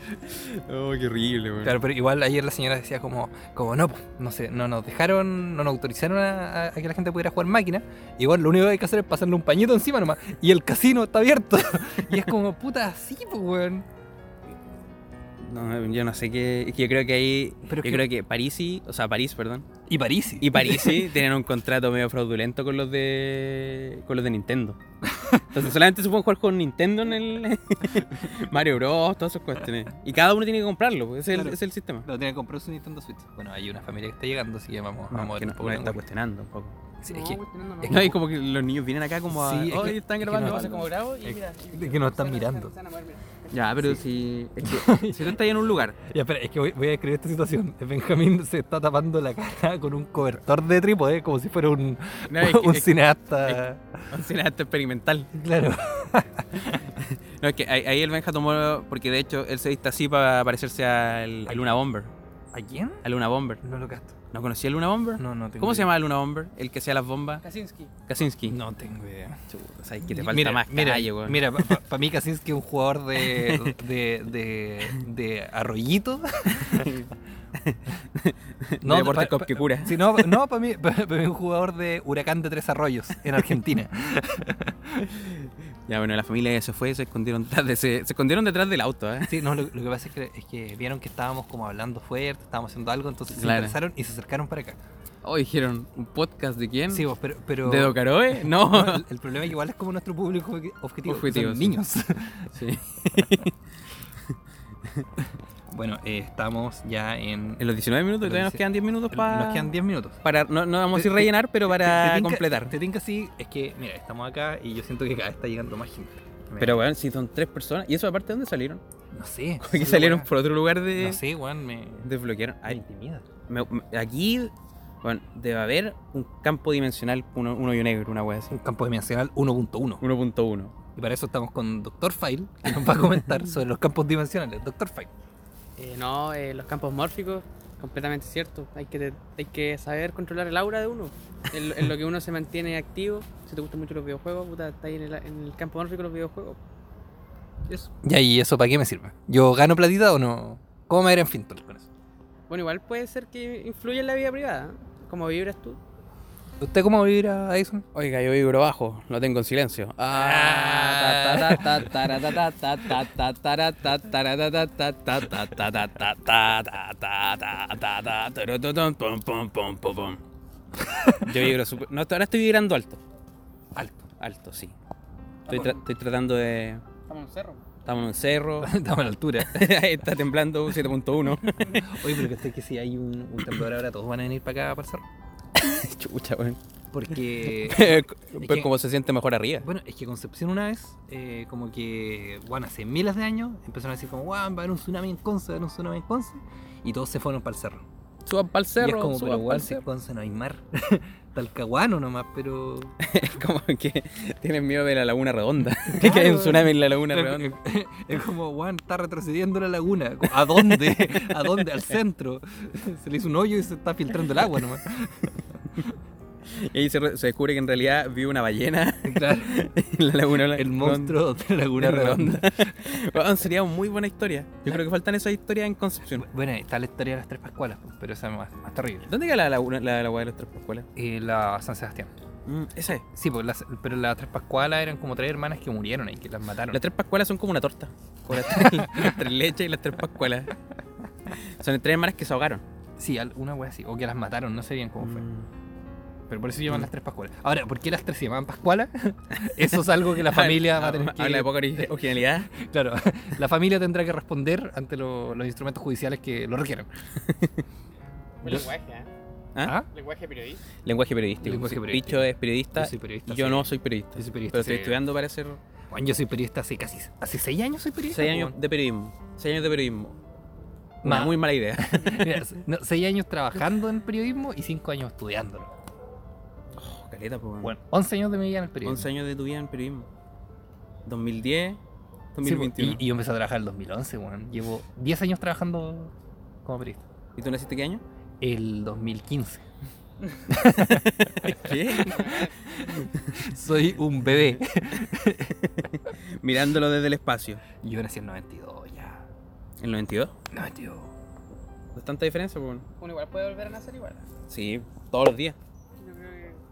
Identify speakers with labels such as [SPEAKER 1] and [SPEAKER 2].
[SPEAKER 1] Oh, qué horrible, weón.
[SPEAKER 2] Claro, pero igual ayer la señora decía como, como no, po, no sé, no nos dejaron, no nos autorizaron a, a- a que la gente pudiera jugar máquina. Igual lo único que hay que hacer es pasarle un pañito encima nomás. Y el casino está abierto. y es como, puta, sí, pues, weón.
[SPEAKER 1] No, yo no sé qué. es que Yo creo que ahí.
[SPEAKER 2] Pero
[SPEAKER 1] yo
[SPEAKER 2] que-
[SPEAKER 1] creo que Parisi, o sea, París, perdón.
[SPEAKER 2] Y París.
[SPEAKER 1] Y Parisi tienen un contrato medio fraudulento con los de. con los de Nintendo. Entonces solamente se pueden jugar con Nintendo en el. Mario Bros, todas esas cuestiones. Y cada uno tiene que comprarlo, pues, ese es, el,
[SPEAKER 2] Claro.
[SPEAKER 1] ese es el sistema.
[SPEAKER 2] No, tiene que comprar su Nintendo Switch. Bueno, hay una familia que está llegando, así que vamos,
[SPEAKER 1] No,
[SPEAKER 2] vamos a
[SPEAKER 1] que
[SPEAKER 2] ver
[SPEAKER 1] no,
[SPEAKER 2] un poco.
[SPEAKER 1] uno
[SPEAKER 2] la
[SPEAKER 1] está
[SPEAKER 2] web.
[SPEAKER 1] cuestionando un poco.
[SPEAKER 2] Sí,
[SPEAKER 3] No,
[SPEAKER 2] es que-
[SPEAKER 3] cuestionando, no.
[SPEAKER 2] es
[SPEAKER 1] No, y como que los niños vienen acá como a.
[SPEAKER 2] Sí, es que-
[SPEAKER 1] "Oye, están
[SPEAKER 2] es que
[SPEAKER 1] grabando.
[SPEAKER 2] no-
[SPEAKER 3] Pasa como grabo y mira. y-
[SPEAKER 2] es que nos están
[SPEAKER 3] se van a-
[SPEAKER 2] mirando.
[SPEAKER 3] se van a mover, mira.
[SPEAKER 1] Ya, pero si. es que si tú estás en un lugar.
[SPEAKER 2] Ya, espera, es que voy, voy a describir esta situación. Benjamín se está tapando la cara con un cobertor de trípode, como si fuera un,
[SPEAKER 1] No, es que-
[SPEAKER 2] un
[SPEAKER 1] es que-
[SPEAKER 2] cineasta.
[SPEAKER 1] un cineasta experimental.
[SPEAKER 2] Claro.
[SPEAKER 1] No, es que ahí, ahí el Benja tomó. Porque de hecho él se viste así para parecerse al, al Luna Bomber.
[SPEAKER 2] ¿A quién?
[SPEAKER 1] Al Luna Bomber.
[SPEAKER 2] No lo gasto.
[SPEAKER 1] ¿No conocía al Luna Bomber?
[SPEAKER 2] No, no tengo
[SPEAKER 1] ¿Cómo se
[SPEAKER 2] idea.
[SPEAKER 1] llama el Luna Bomber? El que hacía las bombas.
[SPEAKER 3] Kaczynski.
[SPEAKER 1] Kaczynski.
[SPEAKER 2] No tengo idea.
[SPEAKER 1] O sea, es que te falta
[SPEAKER 2] mira,
[SPEAKER 1] más
[SPEAKER 2] mira,
[SPEAKER 1] calle, weón.
[SPEAKER 2] Mira, para mí Kaczynski es un jugador de, de, de, de arroyito.
[SPEAKER 1] De
[SPEAKER 2] pa-
[SPEAKER 1] Deportes
[SPEAKER 2] pa-
[SPEAKER 1] Copquecura.
[SPEAKER 2] sí, no, no para mí, pa- pa mí es un jugador de Huracán de Tres Arroyos en Argentina.
[SPEAKER 1] Ya, bueno, la familia se fue, se escondieron detrás, de ese- se escondieron detrás del auto, ¿eh?
[SPEAKER 2] Sí, no, lo, lo que pasa es que, es que vieron que estábamos como hablando fuerte, estábamos haciendo algo, entonces
[SPEAKER 1] Claro.
[SPEAKER 2] se interesaron y se acercaron para acá.
[SPEAKER 1] Oh, dijeron, ¿un podcast de quién?
[SPEAKER 2] Sí, vos, pero... pero
[SPEAKER 1] Em, ¿De Docaroe? No.
[SPEAKER 2] no, el, el problema es que igual es como nuestro público objetivo, que
[SPEAKER 1] Objetivo,
[SPEAKER 2] son
[SPEAKER 1] sí.
[SPEAKER 2] niños.
[SPEAKER 1] Sí.
[SPEAKER 2] Bueno, eh, estamos ya en...
[SPEAKER 1] En los 19 minutos, todavía nos quedan 10 minutos para...
[SPEAKER 2] Nos quedan 10 minutos.
[SPEAKER 1] Para, no, no vamos a
[SPEAKER 2] Te-
[SPEAKER 1] ir rellenar, pero para
[SPEAKER 2] tinca-
[SPEAKER 1] completar.
[SPEAKER 2] Te tinca así, es que, mira, estamos acá y yo siento que cada vez está llegando más gente. Me-
[SPEAKER 1] Pero, weón, si son tres personas. ¿Y eso aparte de dónde salieron?
[SPEAKER 2] no sé.
[SPEAKER 1] Que
[SPEAKER 2] esa
[SPEAKER 1] salieron
[SPEAKER 2] weá.
[SPEAKER 1] por otro lugar de...
[SPEAKER 2] No sé, weón, me.
[SPEAKER 1] Desbloquearon.
[SPEAKER 2] me
[SPEAKER 1] Ay,
[SPEAKER 2] intimida.
[SPEAKER 1] me- me- aquí... Bueno, debe haber un campo dimensional, uno, uno y un negro, una wea así.
[SPEAKER 2] Un campo dimensional 1.1.
[SPEAKER 1] 1.1.
[SPEAKER 2] Y para eso estamos con Dr. File, que nos va a comentar sobre los campos dimensionales. Dr. File.
[SPEAKER 3] Eh, no, eh, los campos mórficos, completamente cierto. Hay que, hay que saber controlar el aura de uno. En, lo- en lo que uno se mantiene activo. Si te gustan mucho los videojuegos, puta, está ahí en el, en el campo mórfico de los videojuegos. Y Eso.
[SPEAKER 2] Ya, ¿y eso para qué me sirve? ¿Yo gano platita o no? ¿Cómo me iré en Fintor con eso?
[SPEAKER 3] Bueno, igual puede ser que influya en la vida privada. ¿eh? Como vibras tú.
[SPEAKER 2] ¿Usted cómo va a vivir a Edison?
[SPEAKER 1] Oiga, yo vibro bajo, lo tengo en silencio. Ah, ta, ta, ta, ta, ta, ta, ta, ta, ta, ta, ta, ta, ta, ta, ta, ta, ta, ta, ta, ta, ta, ta, ta, tarototón, pom, pom, pom, pom, pom. Yo vibro súper. No, ahora estoy vibrando alto.
[SPEAKER 2] Alto.
[SPEAKER 1] Alto, sí. Estoy, tra- estoy tratando de.
[SPEAKER 3] Estamos en un cerro.
[SPEAKER 1] Estamos en un cerro.
[SPEAKER 2] Estamos a la altura.
[SPEAKER 1] Está temblando un 7.1.
[SPEAKER 2] Oye, pero que usted que si hay un, un temblor ahora, todos van a venir para acá, para el cerro.
[SPEAKER 1] Chucha, weón.
[SPEAKER 2] Porque
[SPEAKER 1] Pero
[SPEAKER 2] que-
[SPEAKER 1] como se siente mejor arriba.
[SPEAKER 2] Bueno, es que Concepción una vez, eh, como que, bueno, hace miles de años, empezaron a decir como, guau, va a haber un tsunami en Conce, va a haber un tsunami en Conce, y todos se fueron para el cerro.
[SPEAKER 1] Suban para
[SPEAKER 2] y
[SPEAKER 1] el
[SPEAKER 2] es
[SPEAKER 1] cerro,
[SPEAKER 2] como, pero
[SPEAKER 1] suban para
[SPEAKER 2] igual
[SPEAKER 1] el
[SPEAKER 2] si en
[SPEAKER 1] cerro.
[SPEAKER 2] Conce no hay mar. Talcahuano nomás, pero...
[SPEAKER 1] Es como que tienen miedo de la laguna redonda.
[SPEAKER 2] Claro,
[SPEAKER 1] que hay un
[SPEAKER 2] weón.
[SPEAKER 1] tsunami en la laguna redonda.
[SPEAKER 2] Es, es como, Juan está retrocediendo la laguna. ¿A dónde? ¿A dónde? Al centro. Se le hizo un hoyo y se está filtrando el agua nomás.
[SPEAKER 1] Y ahí se, re- se descubre que en realidad vive una ballena
[SPEAKER 2] Claro,
[SPEAKER 1] en la laguna.
[SPEAKER 2] el
[SPEAKER 1] Blan-
[SPEAKER 2] monstruo de la
[SPEAKER 1] con-
[SPEAKER 2] laguna
[SPEAKER 1] de
[SPEAKER 2] redonda.
[SPEAKER 1] redonda. Weón, sería una muy buena historia. Yo creo que faltan esas historias en Concepción.
[SPEAKER 2] Bueno, está la historia de las tres pascualas, pero esa es más, más terrible.
[SPEAKER 1] ¿Dónde queda la laguna, la, la hueá de los tres pascuales?
[SPEAKER 2] Y Eh, la San Sebastián.
[SPEAKER 1] Mm, esa es.
[SPEAKER 2] Sí, pues las- pero las tres pascualas eran como tres hermanas que murieron y que las mataron.
[SPEAKER 1] Las tres pascualas son como una torta. Como las, tres, las tres leches y las tres pascualas. Son tres hermanas que se ahogaron.
[SPEAKER 2] Sí, al- una wea así. O que las mataron, no sé bien cómo fue.
[SPEAKER 1] Mm.
[SPEAKER 2] Pero por eso se llaman
[SPEAKER 1] Mm.
[SPEAKER 2] las tres pascualas. Ahora, ¿por qué las tres se llamaban pascualas? Eso es algo que la familia va a tener que.
[SPEAKER 1] Ah, Habla de poca ori- originalidad.
[SPEAKER 2] Claro, la familia tendrá que responder ante lo- los instrumentos judiciales que lo requieran.
[SPEAKER 3] Buen lenguaje, ¿eh?
[SPEAKER 2] ¿Ah?
[SPEAKER 1] ¿Ah?
[SPEAKER 3] Lenguaje periodista.
[SPEAKER 1] Lenguaje periodístico.
[SPEAKER 2] Lenguaje
[SPEAKER 1] Sí,
[SPEAKER 2] periodístico.
[SPEAKER 1] Picho es periodista.
[SPEAKER 2] Yo soy periodista,
[SPEAKER 1] y yo
[SPEAKER 2] sí.
[SPEAKER 1] no soy periodista.
[SPEAKER 2] Yo soy periodista,
[SPEAKER 1] Pero estoy
[SPEAKER 2] sí. pues,
[SPEAKER 1] estudiando para ser
[SPEAKER 2] Juan, yo soy periodista hace casi. Hace seis años soy periodista.
[SPEAKER 1] seis
[SPEAKER 2] po,
[SPEAKER 1] años de periodismo. Seis años de periodismo. Una
[SPEAKER 2] Ma-
[SPEAKER 1] muy mala idea.
[SPEAKER 2] weón. Mira, no, seis años trabajando en periodismo y cinco años estudiándolo.
[SPEAKER 1] Oh, caleta, po, weón.
[SPEAKER 2] Bueno, 11 años de mi vida en el periodismo.
[SPEAKER 1] 11 años de tu vida en periodismo. 2010,
[SPEAKER 2] Sí, po,
[SPEAKER 1] 2021.
[SPEAKER 2] y, y yo empecé a trabajar en el 2011, weón. Llevo 10 años trabajando como periodista.
[SPEAKER 1] ¿Y tú naciste qué año?
[SPEAKER 2] El 2015.
[SPEAKER 1] ¿Qué?
[SPEAKER 2] Soy un bebé.
[SPEAKER 1] Mirándolo desde el espacio.
[SPEAKER 2] Yo nací en 92, ya.
[SPEAKER 1] ¿El 92?
[SPEAKER 2] 92.
[SPEAKER 1] ¿No es tanta diferencia, pues?
[SPEAKER 3] Uno igual puede volver a nacer igual. ¿eh?
[SPEAKER 1] Sí, todos los días.
[SPEAKER 3] Yo creo que-